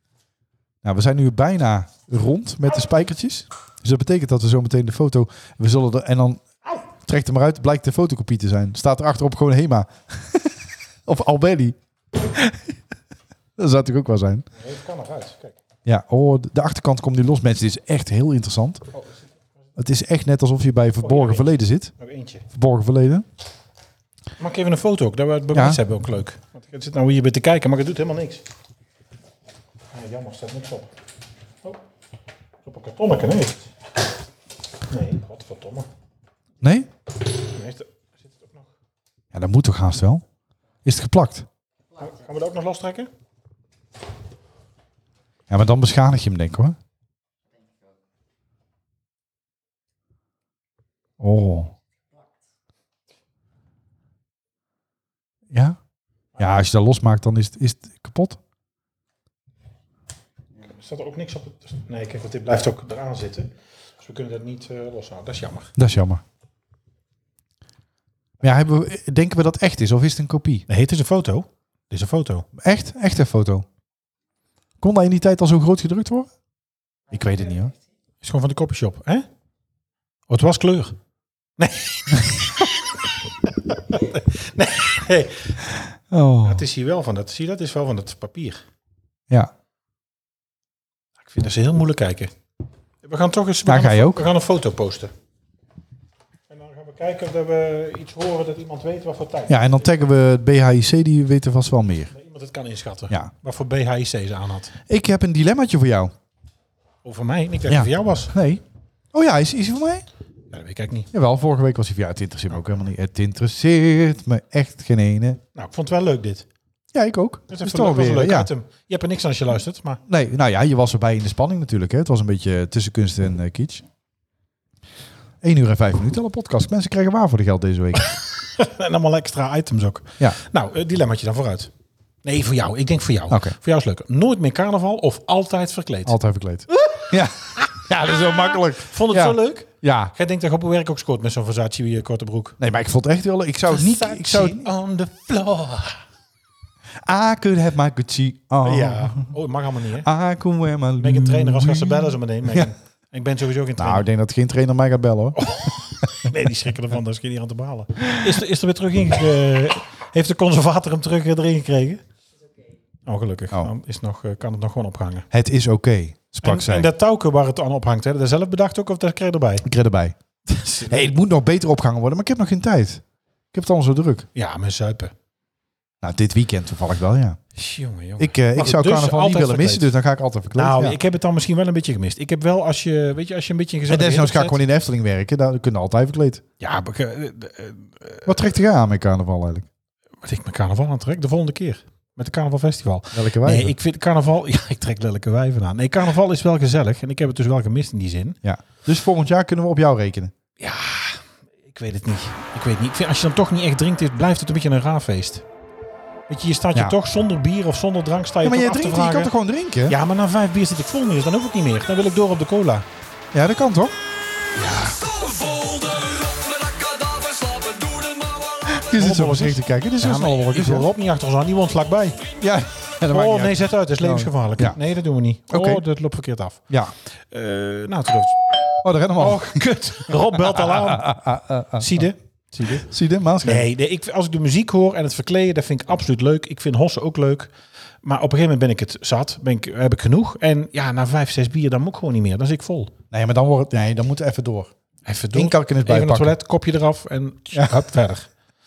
Nou, we zijn nu bijna rond met de spijkertjes. Dus dat betekent dat we zo meteen de foto... We zullen er... En dan trekt hem eruit, blijkt de fotocopie te zijn. Staat er achterop gewoon Hema. of Albelli. dat zou natuurlijk ook wel zijn. Nee, het kan eruit. Kijk. Ja, oh, de achterkant komt nu los. Mensen, dit is echt heel interessant. Het is echt net alsof je bij verborgen hier. verleden zit. Nog eentje. Verborgen verleden. Maak even een foto ook, dat we het bewijs Ja. hebben ook leuk. Want ik zit nou hier bij te kijken, maar het doet helemaal niks. Ja, jammer, staat niks op. Oh, het is op een kartonnetje, nee. Nee, godverdomme. Nee? Nee, is dat- zit het ook nog? Ja, dat moet toch haast wel. Is het geplakt? Gaan we- Gaan we dat ook nog lostrekken? Ja, maar dan beschadig je hem denk ik hoor. Oh. Ja? Ja, als je dat losmaakt, dan is het, is het kapot. Staat er ook niks op het... Nee, kijk, want dit blijft ook eraan zitten. Dus we kunnen dat niet eh, loshouden. Dat is jammer. Dat is jammer. Maar ja, hebben we, denken we dat het echt is of is het een kopie? Nee, het is een foto. Dit is een foto. Echt? Echt een foto? Kon dat in die tijd al zo groot gedrukt worden? Ik weet het niet hoor. Is gewoon van de copyshop, hè? Oh, het was kleur. Nee. nee. nee. Oh. Het is hier wel van dat. Zie je, dat is wel van dat papier. Ja. Ik vind dat ze heel moeilijk kijken. We gaan toch eens. we Daar gaan ga je een, fo- ook. We gaan een foto posten. En dan gaan we kijken of dat we iets horen dat iemand weet wat voor tijd. ja, en dan taggen we het BHIC, die weten vast wel meer. Dat Iemand het kan inschatten. Ja. Wat voor BHIC ze aan had. Ik heb een dilemmaatje voor jou. Over mij. En ik dacht Ja. dat voor jou was. Nee. Oh ja, is, is hij voor mij? Ja, dat weet ik niet. Jawel, vorige week was hij voor jou. Het interesseert me ook helemaal niet. Het interesseert me echt geen ene. Nou, ik vond het wel leuk dit. Ja, ik ook. Het Dat is is toch toch wel een weer, leuk ja. item. Je hebt er niks aan als je luistert, maar Nee, nou ja, je was erbij in de spanning natuurlijk. Hè. Het was een beetje tussen kunst en eh, kitsch. 1 uur en 5 minuten al een podcast. Mensen krijgen waar voor de geld deze week. en allemaal extra items ook. Ja. Nou, eh, dilemmaatje dan vooruit. Nee, voor jou. Ik denk voor jou. Oké. Voor jou is het leuk. Nooit meer carnaval of altijd verkleed. Ah. Altijd verkleed. Ja. ja, dat is heel makkelijk. Vond het Ja. zo leuk? Ja. Jij denkt dat je op je werk ook scoort met zo'n Versace eh, korte broek. Nee, maar ik vond het echt heel leuk. Nou, Ik zou het niet... Ik zou het, on the floor. I could have my Gucci on. Ja. Oh, dat mag allemaal niet, hè? I could wear my... Ben ik een trainer Mm. als gasten bellen zo meteen? Megan? Ik ben sowieso Nou, geen trainer. ik denk dat geen trainer mij gaat bellen hoor. Oh. Nee, die schrikken ervan. Dat is geen hier aan te behalen. Is er, is er weer terug in... eh, heeft de conservator hem terug eh, erin gekregen? Oh, gelukkig. Oh. Dan is nog, eh, kan het nog gewoon ophangen. Het is oké, sprak En, zij. en dat touwke waar het aan ophangt, hè, dat zelf bedacht ook of dat kreeg je erbij? Ik red erbij. hey, het moet nog beter opgehangen worden, maar ik heb nog geen tijd. Ik heb het allemaal zo druk. Ja, mijn zuipen. Nou, dit weekend toevallig wel, ja. Jongen, jongen. Ik, eh, ik Maar zou dus carnaval niet altijd willen missen, dus verkleed. dan ga ik altijd verkleed. nou, ja. ik heb het dan misschien wel een beetje gemist. Ik heb wel als je, weet je, als je een beetje een en gezellig desnoods ga ik ritme gewoon in de Efteling werken. Daar kunnen we altijd verkleed. zet- Ja, maar ik, eh, de- eh, Wat trekt jij aan met carnaval eigenlijk? wat ik mijn carnaval aantrek, de volgende keer. Met het carnaval festival. Welke wij? Nee, ik vind carnaval... Ja, ik trek lelijke wijven aan. Nee, carnaval is wel gezellig. En ik heb het dus wel gemist in die zin. ja. Dus volgend jaar kunnen we op jou rekenen. Ik weet het niet. Ik weet niet. Ik vind, als je dan toch niet echt drinkt, is- blijft het een beetje een raar feest. Weet je, je staat Ja. je toch zonder bier of zonder drank sta je Ja, maar toch jij af te drinkt, je kan vragen- toch gewoon drinken? Ja, maar na vijf bier zit ik vol nu, dus dan hoef ik niet meer. Dan wil ik door op de cola. Ja, dat kan toch? Vol de rot met dat kadaver slapen, doe er maar wat aan. Je zit zo voorzichtig te kijken. Dit is Ja, een maar snel ik wil Rob niet achter ons aan, die woont vlakbij. Ja, ja, dat maakt Oh niet nee, uit. zet uit, dat is levensgevaarlijk. Ja. Nee, dat doen we niet. Oké. Oh, dat loopt verkeerd af. ja. Eh, nou, tot over. Oh, daar rennen we al. Oh, kut. Rob belt al aan. Zie je? Zie je? Zie je dit? Maanschijn. Nee, nee ik, als ik de muziek hoor en het verkleden, dat vind ik absoluut leuk. Ik vind hossen ook leuk. Maar op een gegeven moment ben ik het zat. Ben ik, heb ik genoeg. En ja, na vijf, zes bier, dan moet ik gewoon niet meer. Dan zit ik vol. Nee, maar dan, wordt, het- nee, dan moet het even door. Even door. Inkalken is Even naar het bijpakken. toilet, kopje eraf en hup, verder.